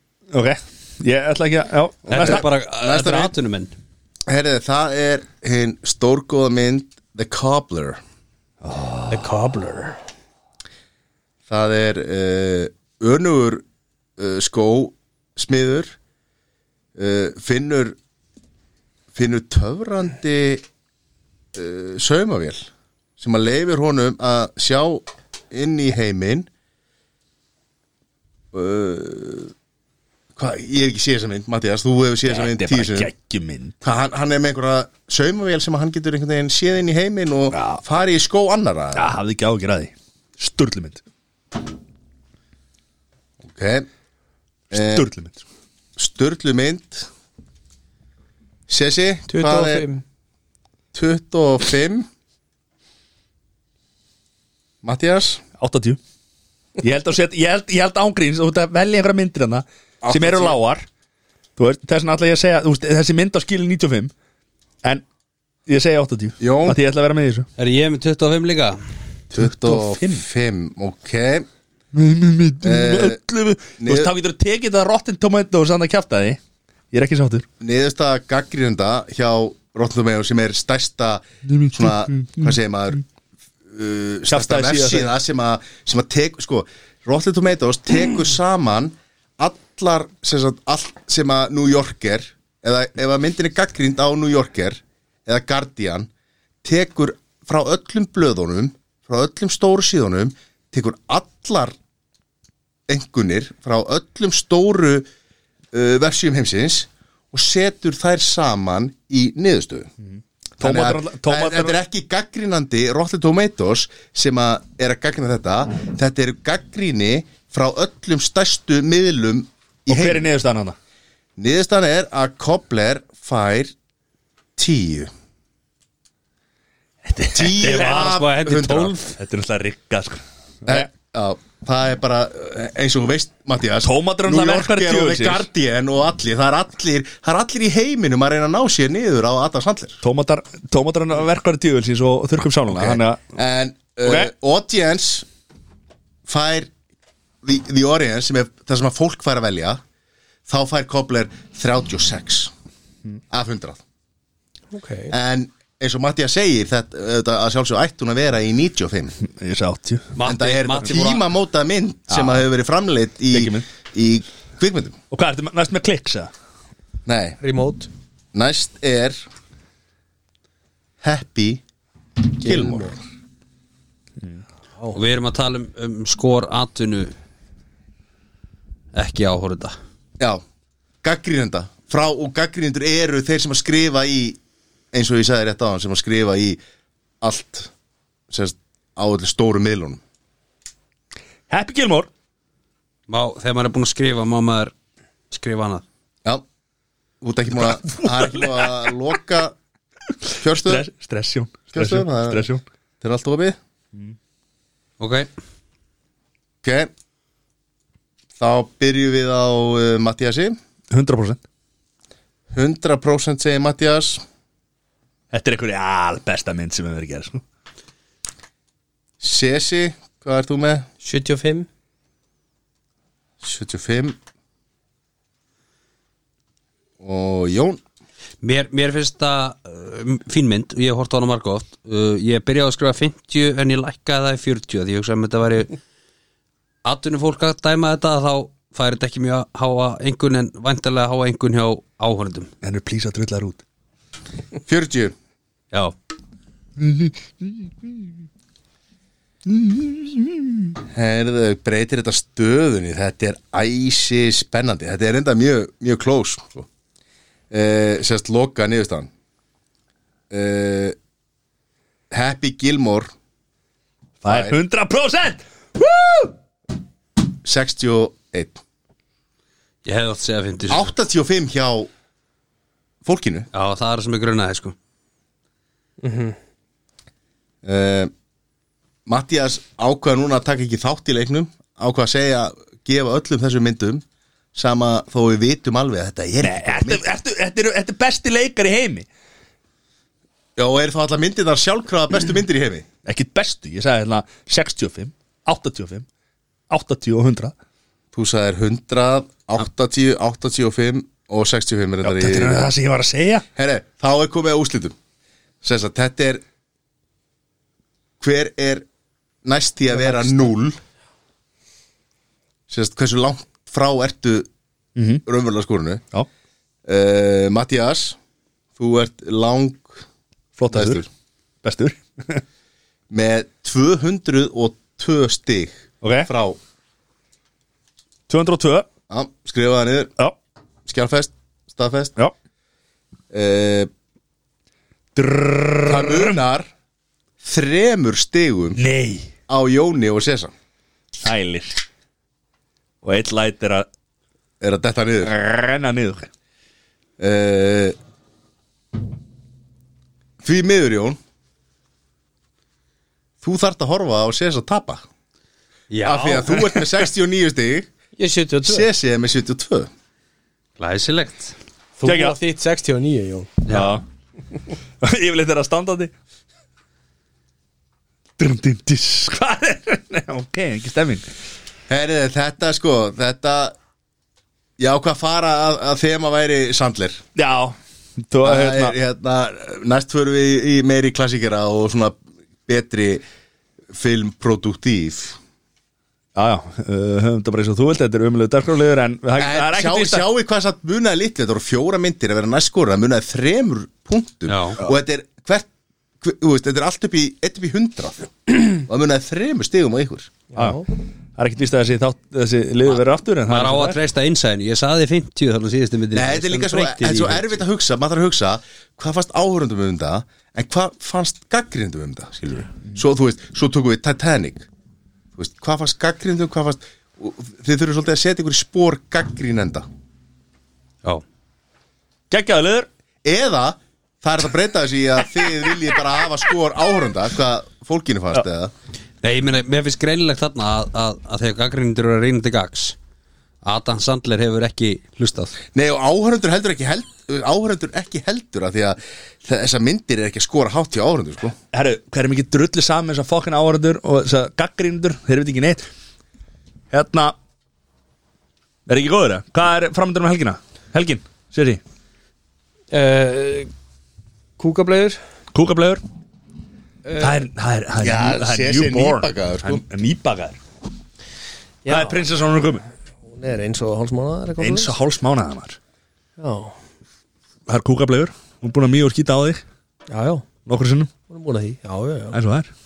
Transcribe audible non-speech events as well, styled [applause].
Ok, ég ætla ekki að Já, þetta er bara Þetta er mynd. atvinnumenn herriði það er hinn stórgóða mynd The Cobbler The Cobbler það er uh, önugur uh, skó smiður uh, finnur finnur töfrandi uh, saumavél sem að leifir honum að sjá inn í heiminn uh, hvað, ég hef ekki séð þessa mynd Mattias, þú hefur séð þessa mynd Þetta er tíu bara sinum geggjuminn Hvað, hann, hann er með einhverja saumavél sem að hann getur einhvern veginn séð inn í heiminn og Já. farið í skó annara Já, hafði ekki ágjur að því Sturlumynd ok Eh, Sturlumynd Sturlu mynd Sessi hvað er- 25 25 Mattias 80 Ég held að set, ég held, ég held ángríns Þú veist að velja einhverja myndir hana Sem eru 80. lágar Þú veist, þess vegna ætla ég að segja þú veist, Þessi mynd á skilin 95 En ég segja 80 Jón. Af Því ég ætla að vera með í þessu Er ég með 25 líka? 25 Ok Eh, Öllu- Þú veist, þá getur þú tekið það Rotten Tomatoes Sann að kjafta því Ég er ekki sáttur Niðurstaða gaggrínunda hjá Rottumegum sem er stærsta svona, hvað segir maður uh, stærsta Kjaftæði síðan. versiða sem að, sem að tek, sko, Rotten Tomatoes tekur saman allar sem, sagt, allt sem að New Yorker eða ef að myndin er gaggrind á New Yorker eða Guardian tekur frá öllum blöðunum frá öllum stóru síðunum tekur allar engunir frá öllum stóru uh, versjum heimsins og setur þær saman í niðurstöðu Þannig að Mhm. Tómatar- það er- tómatar- þetta er ekki gaggrinandi Rotten Tomatoes sem að er að gaggrina þetta Mhm. þetta er gaggrini frá öllum stærstu miðlum í Og hver er heim niðurstaðan hana? niðurstaðan er að Kobler fær tíu tíu af hundrað sko, Þetta er náttúrulega rigga sko. Eh, Já, það er bara eh, eins og þú veist Mattias Tómatur er New náttúrulega Yorker verkfæri og The djöfulsins. Guardian og allir það er allir, það er allir í heiminum að reyna að ná sér niður á Adam Sandler Tómatar, tómatar verkar tíðulsins og þurrkum sáluna Þannig að en uh, Ok. audience fær the, the audience sem er það sem að fólk fær að velja þá fær Kobler 36 af 100 okay. en eins og Mattias segir þetta, þetta að sjálfsög ætti hún að vera í 95 Ég sé 80 en það er þetta tímamóta mynd sem að hefur verið framleitt í, Kvikmynd. í kvikmyndum Og hvað, ertu næst með klikks eða? Nei, Remote næst er Happy Gilmore Og við erum að tala um, um skor atvinnu Ekki áhorunda Já, gaggrínenda Frá og gaggrínendur eru þeir sem að skrifa í eins og ég sagði rétt á hann sem að skrifa í allt sérst, á öllu stóru miðlunum Happy Gilmore Má, þegar maður er búinn að skrifa Má maður skrifa annað Já, þú ert ekki múin að það er ekki múin að loka kjörstöð Stress- Stressjón Stressjón, það er- Stressjón til allt opið Ok Ok Þá byrjum við á uh, Mattiasi 100% 100% segir Mattias Þetta er einhverju albesta mynd sem við verið að gera sko. Sesi, hvað ert þú með? 75 75 og Jón Mér, mér finnst það uh, fín mynd og ég horfði á hana marga oft uh, Ég byrjaði að skrifa 50 en ég lækkaði það í 40 Því ég hugsaði um að þetta væri Atvinni fólk að dæma þetta Þá færi þetta ekki mjög háa engun En væntalega háa engun hjá áhorundum En við plýsa drullar út 40 Já, Herðu, breytir þetta stöðunni þetta er æsi spennandi þetta er enda mjög, mjög close sko. uh, sérst loka niðurstaðan uh, Happy Gilmore Það er 100% 61 ég hefði átt að segja 50 sko. 85 hjá fólkinu Já, það er það sem ég grunaði sko uh, Mattias ákvaða núna að taka ekki þátt í leiknum ákvaða að segja, gefa öllum þessum myndum sama þó við vitum alveg að þetta er Nei, ertu, ertu, ertu, ertu besti leikar í heimi Já, og eru þá allar myndir þar sjálfkrafa bestu myndir í heimi Ekki bestu, ég sagði hérna 65, 85 80 og 100 Þú sagðir 100, 80, 85 og 65 er Þetta er þetta í það sem ég var að segja Herre, þá er komið að úslitum Sess að þetta er Hver er næst í að vera 0 Sess hversu langt frá ertu mm -hmm. raunverulega skorinu Mhm. Já, uh, Mattias Þú ert lang flottastur, Bestur. bestur. með 202 stig Ok. frá 202 Já, skrifaði það niður, Já, skjálfest, staðfest já uh, Það munar þremur stigum Nei á Jóni og Sesam Ælir Og eitt læt er að er að detta niður renna niður uh, Því miður Jón Þú þarft að horfa á Sesa tapa Já, af því að þú [laughs] ert með 69 stig Ég er 72 Sesi er með 72 Læsilegt Þú Kekja. var þitt 69 Jón Já [laughs] Yfirleitt er að standandi Drumdindis Hvað er? Nei, [laughs] ok, ekki stemming Herrið, þetta sko, þetta Já, hvað fara að, að þema væri Sandler Já Þú að Það hérna er hérna, næst fyrir við í, í meiri klassíkera og svona betri filmproduktív Já, já, uh, höfum þetta bara eins og þú vilt Þetta er umlega dagskrálegur en það, En það er sjá, ekkert víst að- sjáu hvað það munaði litlu Þetta voru fjóra myndir að vera næstkóra Það munaði þremur punktum Já. Og þetta er hvert hver, þú veist, Þetta er allt upp í, eitt upp í [clears throat] hundrað Og það munaði þremur stigum á ykkur Já, já. það er ekkert víst að þessi, þátt, þessi liður verður aftur en Það er á það að treysta innsæðinu, ég saði 50 þannig síðustu myndin Nei, þetta er líka svo, þetta er svo erfitt að hugsa Maður þarf að hugsa hvað fannst áhörundum um þetta En hvað fannst gaggrindum um þetta Skilur Svo, þú veist, svo tókum við Titanic Þú veist, Hvað fannst gaggrindum, hvað fannst og Þið þurfum svolítið að setja ykkur í spór gaggrínenda Já, Gekkjaðu liður eða það er þetta að breyta þessu í að þið viljið bara hafa skor áhörunda hvað fólkinu fannst eða nei, ég meina, mér finnst greinilegt þarna að, að, að þegar gaggrindur eru að reyna til gags Adam Sandler hefur ekki hlustað nei og áhörundur heldur ekki heldur áhörundur ekki heldur að því að þessar myndir er ekki að skora hátt hjá áhörundur sko Herru, hver er mikið drullu saman þessar fokkin áhörður og þessar gaggríndur, þeir veit ekki neitt Hérna Er ekki góður það? Hvað er framöndur um helgina? Helgin, sér því Eh, uh, Kúkablegur Kúkablegur Það er, það er, það er, Já, það sé er sér newborn nýbakaður, sko. Hann er Nýbakaður Já. Það er prinsessan hún er komin Hún er eins og hálsmánaðar eitthvað Eins og háls mánaðamar svoleiðis. Það er kúkablegur, hún er búin að mjög skýta á þig Já, já, já, Nokkur sinnum, hún er búin að því Já, já, já eins og það er